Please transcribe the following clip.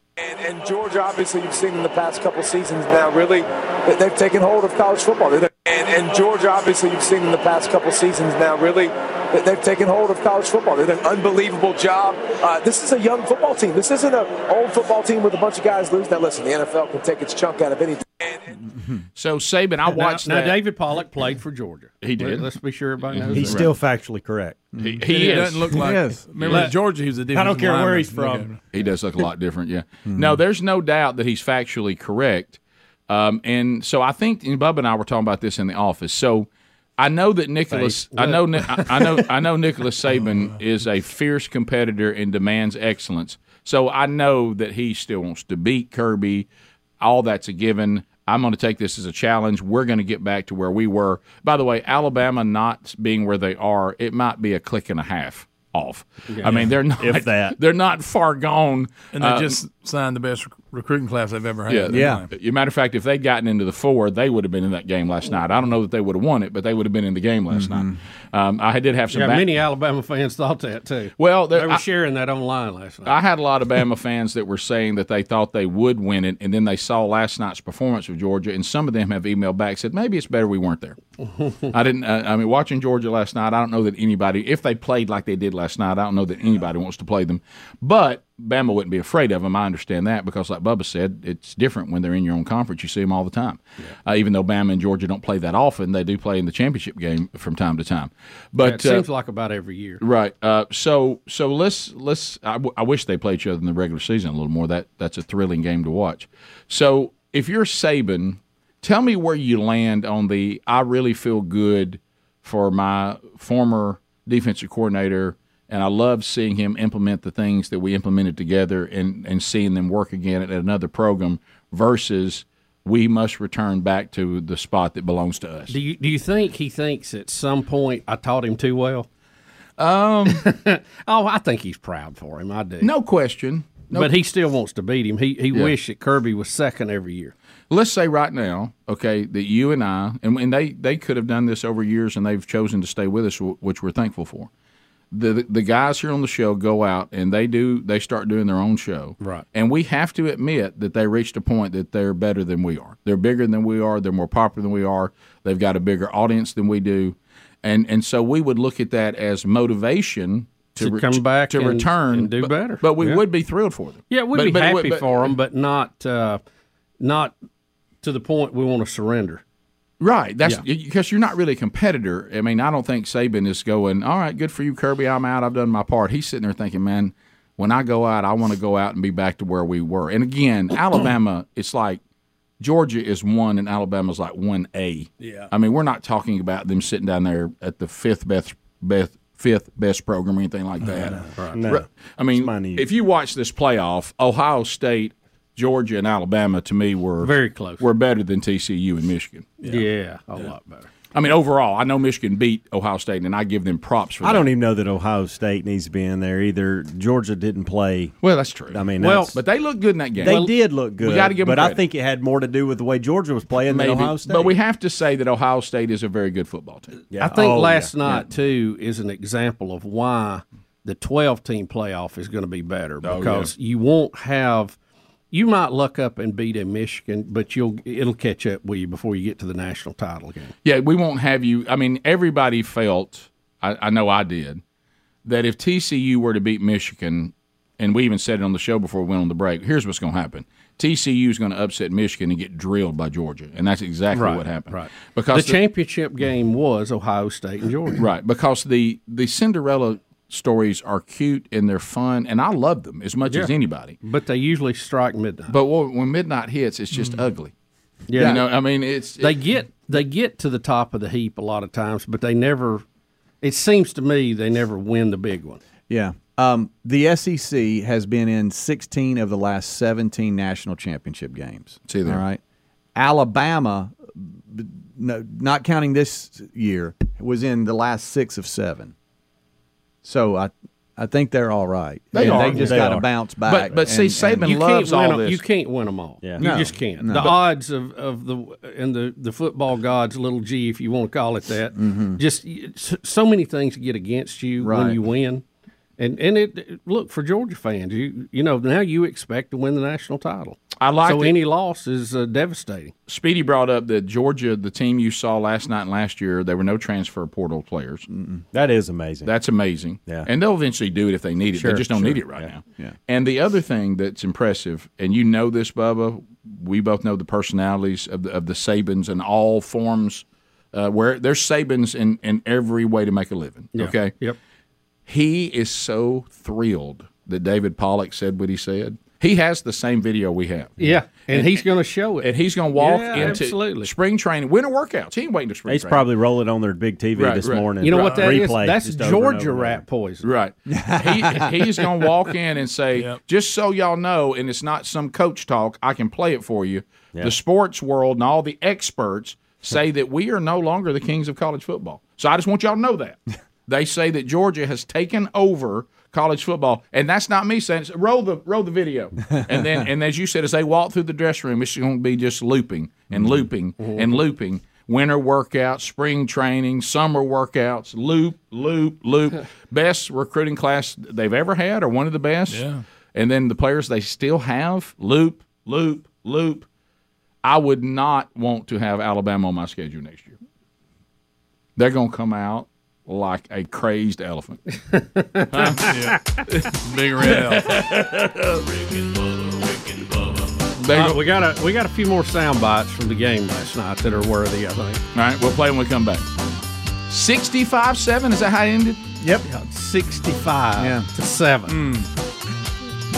And, and Georgia, obviously, you've seen in the past couple seasons now, really, that they've taken hold of college football. They're the- And, and Georgia, obviously, you've seen in the past couple seasons now, really, that they've taken hold of college football. They've done an unbelievable job. Uh, this is a young football team. This isn't an old football team with a bunch of guys lose. Now, listen, the NFL can take its chunk out of anything. So Saban, I Mm-hmm. Now, watched now that. David Pollock played for Georgia. He did. Mm-hmm. Let, let's be sure everybody knows. He's that. still factually correct. he, He, he is. doesn't look like. Yes. Remember in Georgia, he was a different. I don't care where he's from. He does look a lot different, yeah. Mm-hmm. No, there's no doubt that he's factually correct. Um, and so I think and Bubba and I were talking about this in the office. So I know that Nicholas, I know, Ni- I I know, I know Nicholas Saban is a fierce competitor and demands excellence. So I know that he still wants to beat Kirby. All that's a given. I'm going to take this as a challenge. We're going to get back to where we were. By the way, Alabama not being where they are, it might be a click and a half off. I mean, they're not If that. they're not far gone. uh, And they just signed the best rec- recruiting class they've ever had. Yeah, didn't Yeah. As a matter of fact, if they'd gotten into the four, they would have been in that game last night. I don't know that they would have won it, but they would have been in the game last Mm-hmm. night. Um, I did have some. Yeah, ba- many Alabama fans thought that too. Well, there- they were I- sharing that online last night. I had a lot of Bama fans that were saying that they thought they would win it, and then they saw last night's performance with Georgia, and some of them have emailed back said maybe it's better we weren't there. I didn't. Uh, I mean, watching Georgia last night, I don't know that anybody, if they played like they did last night, I don't know that anybody wants to play them. But Bama wouldn't be afraid of them. I understand that because, like Bubba said, it's different when they're in your own conference. You see them all the time. Uh, even though Bama and Georgia don't play that often, they do play in the championship game from time to time. But it uh, seems like about every year. Right. Uh, so so let's let's. I, w- I wish they play each other in the regular season a little more. That that's a thrilling game to watch. So if you're Saban, tell me where you land on the. I really feel good for my former defensive coordinator, and I love seeing him implement the things that we implemented together, and and seeing them work again at another program versus. We must return back to the spot that belongs to us. Do you do you think he thinks at some point I taught him too well? Um. oh, I think he's proud for him. I do. No question. No But he still wants to beat him. He he wished that Kirby was second every year. let's say right now, okay, that you and I, and, and they they could have done this over years, and they've chosen to stay with us, wh- which we're thankful for. The the guys here on the show go out and they do they start doing their own show, Right. And we have to admit that they reached a point that they're better than we are. They're bigger than we are. They're more popular than we are. They've got a bigger audience than we do, and and so we would look at that as motivation. To, To come back to and- return and do but- better. but we Yeah. would be thrilled for them. Yeah, we'd But- be but it happy would- but- for him, but not uh, not to the point we want to surrender. Right. That's because you're not really a competitor. I mean, I don't think Saban is going, all right, good for you, Kirby. I'm out. I've done my part. He's sitting there thinking, man, when I go out, I want to go out and be back to where we were. And again, Alabama, it's like Georgia is one and Alabama's like 1A. Yeah. I mean, we're not talking about them sitting down there at the fifth best, best fifth best program or anything like that. Re- I mean, minute. if you watch this playoff, Ohio State, Georgia, and Alabama to me were Very close. Were better than TCU and Michigan. Yeah, a lot better. I mean, overall, I know Michigan beat Ohio State, and I give them props for that. I don't even know that Ohio State needs to be in there either. Georgia didn't play. Well, that's true. I mean, Well, that's- but they looked good in that game. they did look good. gotta give 'em but credit. I think it had more to do with the way Georgia was playing Maybe. than Ohio State. But we have to say that Ohio State is a very good football team. Yeah. I think Oh, last yeah. night too is an example of why the twelve team playoff is going to be better Oh, because you won't have you might luck up and beat a Michigan, but you'll it'll catch up with you before you get to the national title game. Yeah, we won't have you. I mean, everybody felt, I, I know I did, that if TCU were to beat Michigan, and we even said it on the show before we went on the break, here's what's going to happen. TCU is going to upset Michigan and get drilled by Georgia, and that's exactly what happened. right. Because the championship game was Ohio State and Georgia. Right, because the the Cinderella stories are cute and they're fun, and I love them as much as anybody. But they usually strike midnight. Mm-hmm. But wh- when midnight hits, it's just ugly. yeah, You know, I mean, it's they it- get they get to the top of the heap a lot of times, but they never. It seems to me they never win the big one. Yeah. Um, the SEC has been in 16 of the last 17 national championship games. See there. All right. Alabama, b- no, not counting this year, was in the last six of seven. So I, I think they're all right. They And are. They just They got to are. bounce But- back. but see, Saban You loves can't win all them, this. You can't win them all. Yeah. You No. just can't. No. The But- odds of, of the and the, the football gods, little g, if you want to call it that, Mm-hmm. just s- so many things get against you Right. when you win. And and it look for Georgia fans, you you know now you expect to win the national title. I like so that- any loss is uh, devastating. Speedy brought up that Georgia, the team you saw last night and last year, there were no transfer portal players. That is amazing. That's amazing. Yeah. And they'll eventually do it if they need it. they just don't need it right now. yeah. And the other thing that's impressive, and you know this, Bubba, we both know the personalities of the, of the Sabins in all forms. Uh, where there's Sabins in, in every way to make a living. Okay. Yep. He is so thrilled that David Pollock said what he said. He has the same video we have. Yeah, and, he's going to show it. And he's going to walk Yeah, into absolutely. spring training, winter workouts. He ain't waiting to spring He's training. probably rolling on their big TV Right, this right. morning. you know what that is? Replay, That's just over and Georgia over. rat poison. Right. He, he's going to walk in and say, just so y'all know, and it's not some coach talk, I can play it for you. The sports world and all the experts say that we are no longer the kings of college football. So I just want y'all to know that. They say that Georgia has taken over college football, and that's not me saying. It's, roll the roll the video, and then and as you said, as they walk through the dressing room, it's going to be just looping and Mm-hmm. looping and looping. Winter workouts, spring training, summer workouts, loop, loop, loop. Best recruiting class they've ever had, or one of the best. Yeah. And then the players they still have, loop, loop, loop. I would not want to have Alabama on my schedule next year. They're going to come out like a crazed elephant. Big red elephant. Rick and Bubba, Rick and Bubba, They All go- right, we got a we got a few more sound bites from the game last night that are worthy. I think. All right, we'll play when we come back. 65 7, is that how it ended? Hmm. Yep. 65 Yeah. to 7.